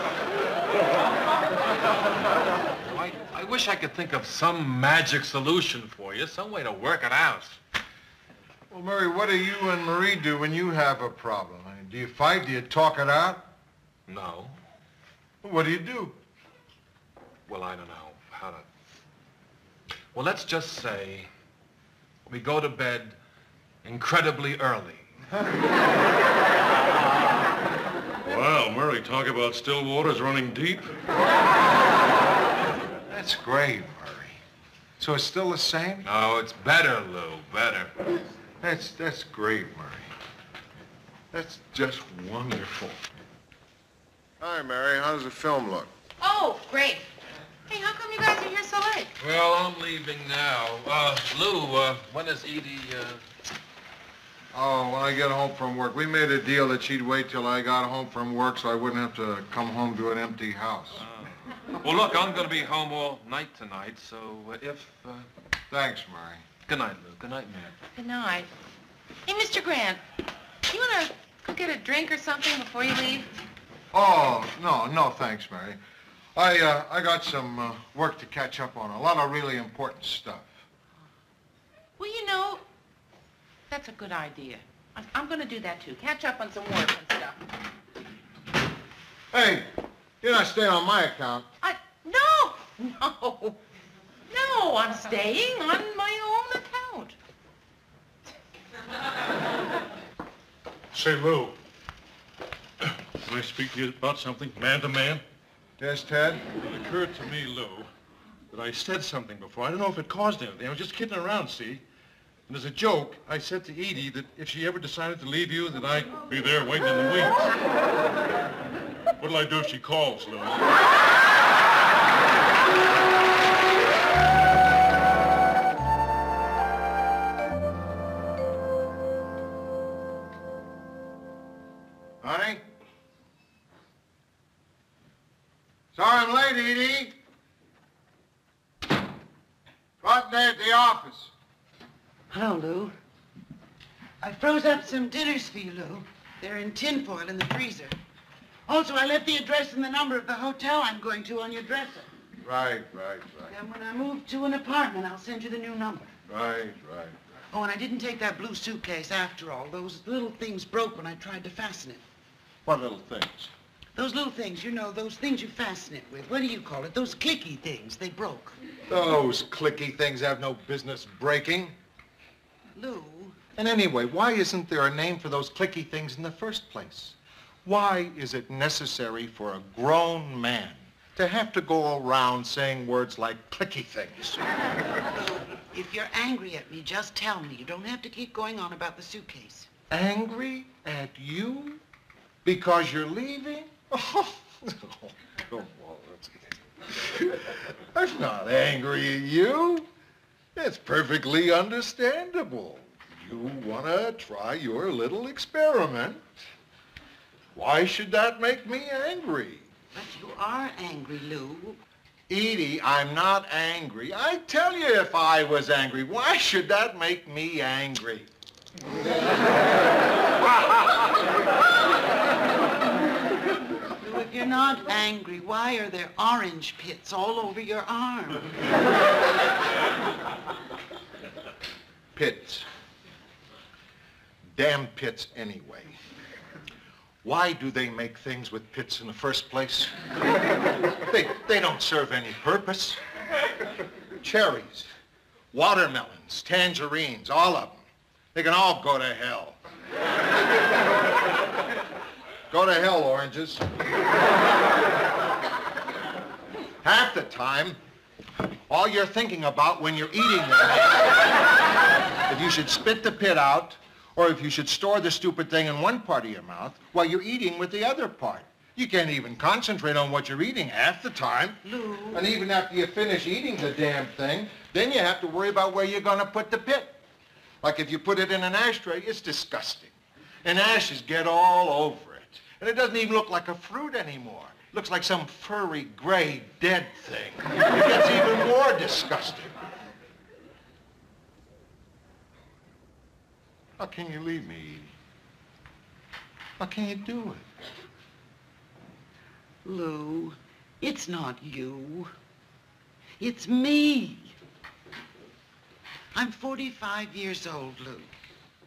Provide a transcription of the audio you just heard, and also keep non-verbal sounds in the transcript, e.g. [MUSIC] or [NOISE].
I, I wish I could think of some magic solution for you, some way to work it out. Well, Murray, what do you and Marie do when you have a problem? I mean, do you fight? Do you talk it out? No. What do you do? Well, I don't know how to... Well, let's just say we go to bed incredibly early. [LAUGHS] Wow, Murray, talk about still waters running deep. That's great, Murray. So it's still the same? No, it's better, Lou, better. That's, that's great, Murray. That's just wonderful. Hi, Mary. How does the film look? Oh, great. Hey, how come you guys are here so late? Well, I'm leaving now. Uh, Lou, uh, when is Edie, uh... Oh, when I get home from work. We made a deal that she'd wait till I got home from work so I wouldn't have to come home to an empty house. Well, look, I'm gonna be home all night tonight, so uh, if... Uh... Thanks, Murray. Good night, Lou. Good night, man. Good night. Hey, Mr. Grant, you want to go get a drink or something before you leave? Oh, no, no, thanks, Mary. I, uh, I got some uh, work to catch up on. A lot of really important stuff. Well, you know, that's a good idea. I'm, I'm going to do that, too. Catch up on some work and stuff. Hey, you're not staying on my account. I... No! [LAUGHS] No! No, I'm staying on my own account. Say, Lou. Can I speak to you about something, man to man? Yes, Ted? It occurred to me, Lou, that I said something before. I don't know if it caused anything. I was just kidding around, see? And as a joke, I said to Edie that if she ever decided to leave you, that I'd be there waiting in the wings. What'll I do if she calls, Lou? Sorry I'm late, Edie. Rotten day at the office. Hello, Lou. I froze up some dinners for you, Lou. They're in tinfoil in the freezer. Also, I left the address and the number of the hotel I'm going to on your dresser. Right, right, right. And when I move to an apartment, I'll send you the new number. Right, right. Oh, and I didn't take that blue suitcase after all. Those little things broke when I tried to fasten it. What little things? Those little things, you know, those things you fasten it with. What do you call it? Those clicky things. They broke. Those clicky things have no business breaking. Lou, And anyway, why isn't there a name for those clicky things in the first place? Why is it necessary for a grown man to have to go around saying words like clicky things? [LAUGHS] if you're angry at me, just tell me. You don't have to keep going on about the suitcase. Angry at you? Because you're leaving? Oh, [LAUGHS] come on. I'm not angry at you. It's perfectly understandable. You want to try your little experiment. Why should that make me angry? But you are angry, Lou. Edie, I'm not angry. I'd tell you if I was angry. Why should that make me angry? [LAUGHS] You're not angry, why are there orange pits all over your arm? Pits. Damn pits anyway. Why do they make things with pits in the first place? They, they don't serve any purpose. Cherries, watermelons, tangerines, all of them. They can all go to hell. Go to hell, oranges. Half the time, all you're thinking about when you're eating them if you should spit the pit out, or if you should store the stupid thing in one part of your mouth while you're eating with the other part. You can't even concentrate on what you're eating half the time. Lou. And even after you finish eating the damn thing, then you have to worry about where you're going to put the pit. Like if you put it in an ashtray, it's disgusting. And ashes get all over it. And it doesn't even look like a fruit anymore. It looks like some furry, gray, dead thing. It gets even more disgusting. How can you leave me, Edie? How can you do it? Lou, it's not you. It's me. I'm 45 years old, Lou.